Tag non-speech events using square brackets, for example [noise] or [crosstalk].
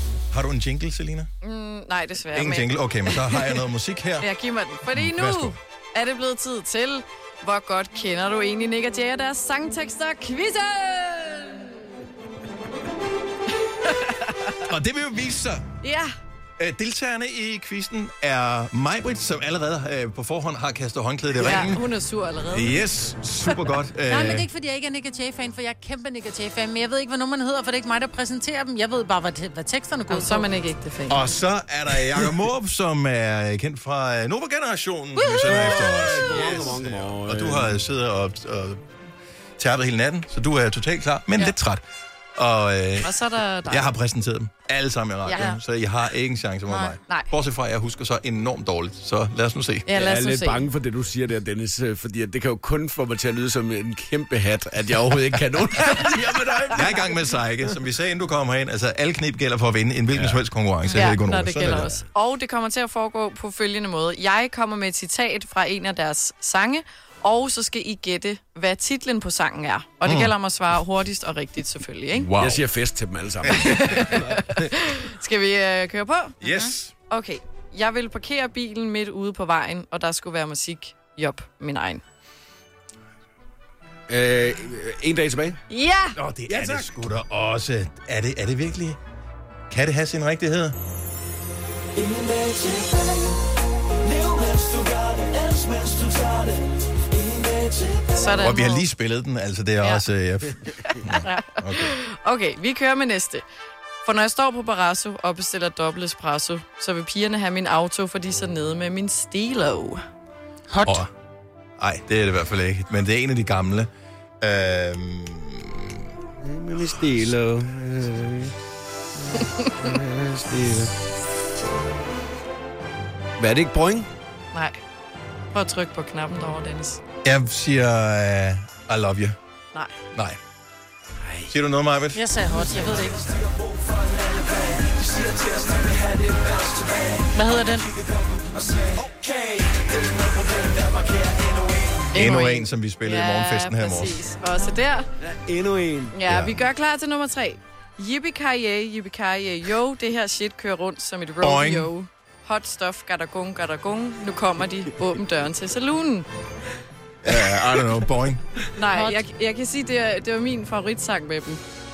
Har du en jingle, Selina? Mm, nej, desværre. Ingen men- jingle? Okay, men så har jeg noget musik [laughs] her. Ja, giv mig den. Fordi nu Værsgo. er det blevet tid til, hvor godt kender du egentlig Nick og Jay og deres sangtekster quizzen? Og det vil jo vise sig. Ja, Øh, Deltagerne i quizzen er Majbrit, som allerede øh, på forhånd har kastet håndklædet i ja, ringen. hun er sur allerede. Yes, super godt. Øh, Nej, men det er ikke, fordi jeg ikke er Nick og Jay-fan, for jeg er kæmpe Nick og Jay-fan, men jeg ved ikke, hvad nummeren hedder, for det er ikke mig, der præsenterer dem. Jeg ved bare, hvad, te- hvad teksterne går Og så er på. man ikke ægte fan. Og så er der Jakob Måb, som er kendt fra øh, Nova-generationen. som sender efter os. Yes. Og du har siddet og, og tærpet hele natten, så du er totalt klar, men ja. lidt træt. Og øh, Og så er der dig. jeg har præsenteret dem alle sammen i radioen, ja. Ja. så jeg har ikke en chance mod Nej, mig. nej. Bortset fra, at jeg husker så enormt dårligt, så lad os nu se. Ja, lad Jeg er os nu lidt se. bange for det, du siger der, Dennis, øh, fordi at det kan jo kun få mig til at lyde som en kæmpe hat, at jeg overhovedet ikke kan nogen. [laughs] Jeg er i gang med Sejke, som vi sagde, inden du kommer herind. Altså, alle knep gælder for at vinde en hvilken ja. som helst konkurrence. her Ja, i Gonova. når det Sådan er gælder os. Og det kommer til at foregå på følgende måde. Jeg kommer med et citat fra en af deres sange, og så skal I gætte, hvad titlen på sangen er. Mm. Og det gælder om at svare hurtigst og rigtigt selvfølgelig, ikke? Wow. Jeg siger fest til dem alle sammen. Mm. Skal vi øh, køre på? Yes. Okay, jeg ville parkere bilen midt ude på vejen, og der skulle være musik. Job, min egen. øh, en dag tilbage. Ja! Nå, det ja, er det sgu da også. Er det, er det virkelig? Kan det have sin rigtighed? Ingen dag tilbage Lev mens du gør det Els mens du tager det Ingen dag tilbage Sådan. Og vi har lige spillet den, altså det er ja. Ja. også... Ja. Okay. Okay, vi kører med næste. For når jeg står på Barasso og bestiller dobbelt espresso, så vil pigerne have min auto, fordi så nede med min stilo. Hot. Og, ej, det er det i hvert fald ikke, men det er en af de gamle. Øhm, Med stille. Øh, Hvad er det ikke, Brøng? Nej. Prøv at trykke på knappen derovre, Dennis. jeg siger... Uh, I love you. Nej. Nej. Siger du noget, Marvitt? Jeg sagde hot, jeg ved det ikke. Hvad hedder den? Endnu en, som vi spillede i morgenfesten her i morgen. præcis. Også der. Endnu en. Ja, Ja. ja, vi gør klar til nummer tre. Yippie-kaye, yippie-kaye, yo, det her shit kører rundt som et Boing. rodeo. Hot stuff, gadagung, gadagung, nu kommer de, åbn døren til saloonen. Ja, I don't know, boing. Nej, Hot. jeg, jeg kan sige, det, er, det var min favoritsang med dem.